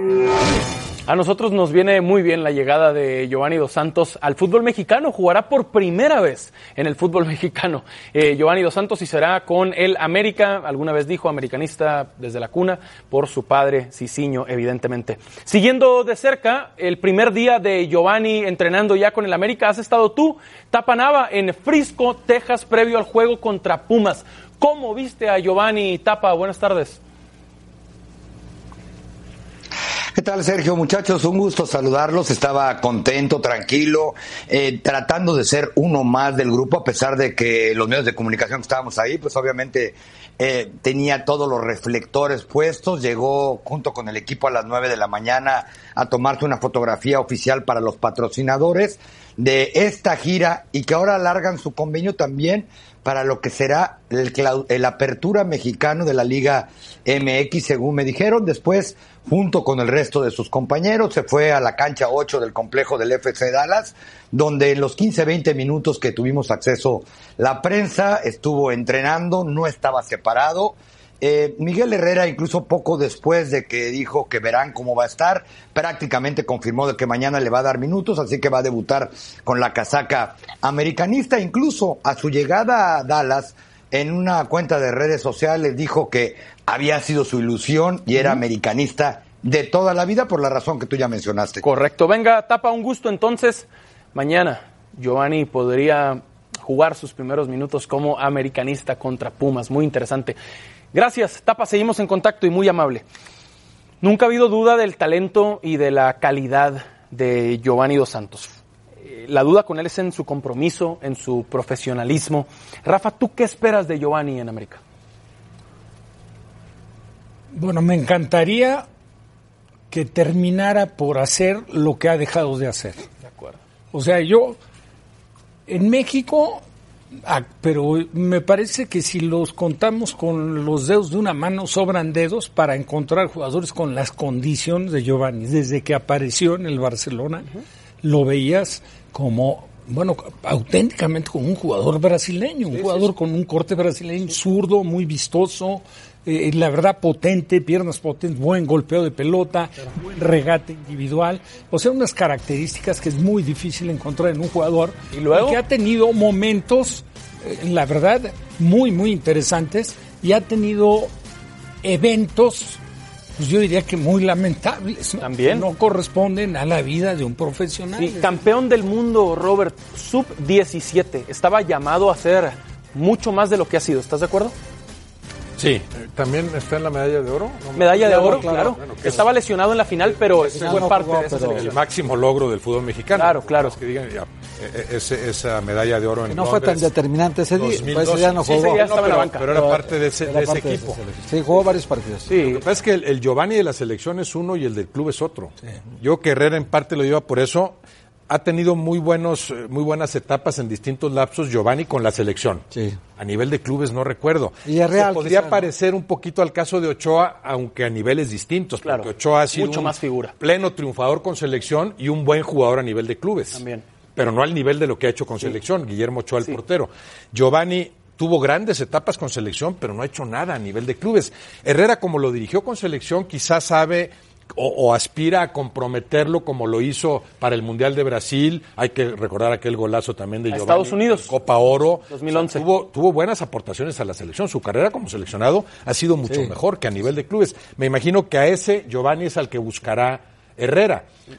A nosotros nos viene muy bien la llegada de Giovanni Dos Santos al fútbol mexicano. Jugará por primera vez en el fútbol mexicano. Eh, Giovanni Dos Santos y será con el América, alguna vez dijo, americanista desde la cuna, por su padre Ciciño, evidentemente. Siguiendo de cerca, el primer día de Giovanni entrenando ya con el América, has estado tú, Tapanaba, en Frisco, Texas, previo al juego contra Pumas. ¿Cómo viste a Giovanni Tapa? Buenas tardes. ¿Qué tal, Sergio? Muchachos, un gusto saludarlos. Estaba contento, tranquilo, eh, tratando de ser uno más del grupo, a pesar de que los medios de comunicación que estábamos ahí, pues obviamente eh, tenía todos los reflectores puestos. Llegó junto con el equipo a las 9 de la mañana a tomarse una fotografía oficial para los patrocinadores de esta gira y que ahora alargan su convenio también para lo que será el, clau- el apertura mexicano de la Liga MX, según me dijeron. Después, junto con el resto de sus compañeros, se fue a la cancha 8 del complejo del FC Dallas, donde en los 15-20 minutos que tuvimos acceso la prensa estuvo entrenando, no estaba separado. Eh, Miguel Herrera, incluso poco después de que dijo que verán cómo va a estar, prácticamente confirmó de que mañana le va a dar minutos, así que va a debutar con la casaca americanista. Incluso a su llegada a Dallas, en una cuenta de redes sociales dijo que había sido su ilusión y era americanista de toda la vida por la razón que tú ya mencionaste. Correcto. Venga, tapa un gusto entonces. Mañana Giovanni podría jugar sus primeros minutos como americanista contra Pumas. Muy interesante. Gracias, Tapa. Seguimos en contacto y muy amable. Nunca ha habido duda del talento y de la calidad de Giovanni Dos Santos. Eh, La duda con él es en su compromiso, en su profesionalismo. Rafa, ¿tú qué esperas de Giovanni en América? Bueno, me encantaría que terminara por hacer lo que ha dejado de hacer. De acuerdo. O sea, yo en México, ah, pero me parece que si los contamos con los dedos de una mano, sobran dedos para encontrar jugadores con las condiciones de Giovanni. Desde que apareció en el Barcelona, lo veías como, bueno, auténticamente como un jugador brasileño, un jugador con un corte brasileño, zurdo, muy vistoso. eh, la verdad, potente, piernas potentes, buen golpeo de pelota, buen regate individual. O sea, unas características que es muy difícil encontrar en un jugador. Y luego? que ha tenido momentos, eh, la verdad, muy, muy interesantes. Y ha tenido eventos, pues yo diría que muy lamentables. ¿no? También. Que No corresponden a la vida de un profesional. Sí, campeón del mundo, Robert, sub-17. Estaba llamado a ser mucho más de lo que ha sido. ¿Estás de acuerdo? Sí. Eh, ¿También está en la medalla de oro? No me- Medalla de Claro, oro, claro. claro. Bueno, que es- Estaba lesionado en la final, pero Ese Pues fue no parte jugó, de esa pero selección. el máximo logro del fútbol mexicano. Claro, claro. Que digan, ya, eh, ese- esa medalla de oro en No fue tan Londres, determinante ese día. 2012. Pues ese día no Sí, jugó. ese día estaba en la pero- banca. pero era parte de ese- de ese parte equipo. esa selección. sí, jugó varios partidos. Lo que pasa es que el, el Giovanni de la selección es uno y el del club es otro. Yo que Herrera en parte lo lleva por eso. Ha tenido muy buenos, eh, muy buenas etapas en distintos lapsos Giovanni con la selección. A nivel de clubes no recuerdo. Y es real, Se podría quizá, ¿no? parecer un poquito al caso de Ochoa, aunque a niveles distintos, porque Ochoa ha sido mucho un más figura. pleno triunfador con selección y un buen jugador a nivel de clubes. También. Pero no al nivel de lo que ha hecho con selección, Guillermo Ochoa, el portero. Giovanni tuvo grandes etapas con selección, pero no ha hecho nada a nivel de clubes. Herrera, como lo dirigió con selección, quizás sabe o, o aspira a comprometerlo como lo hizo para el Mundial de Brasil. Hay que recordar aquel golazo también de A Giovanni. Estados Unidos. Copa Oro. 2011. O sea, tuvo, tuvo buenas aportaciones a la selección. Su carrera como seleccionado ha sido mucho mejor que a nivel de clubes. Me imagino que a ese Giovanni es al que buscará Herrera.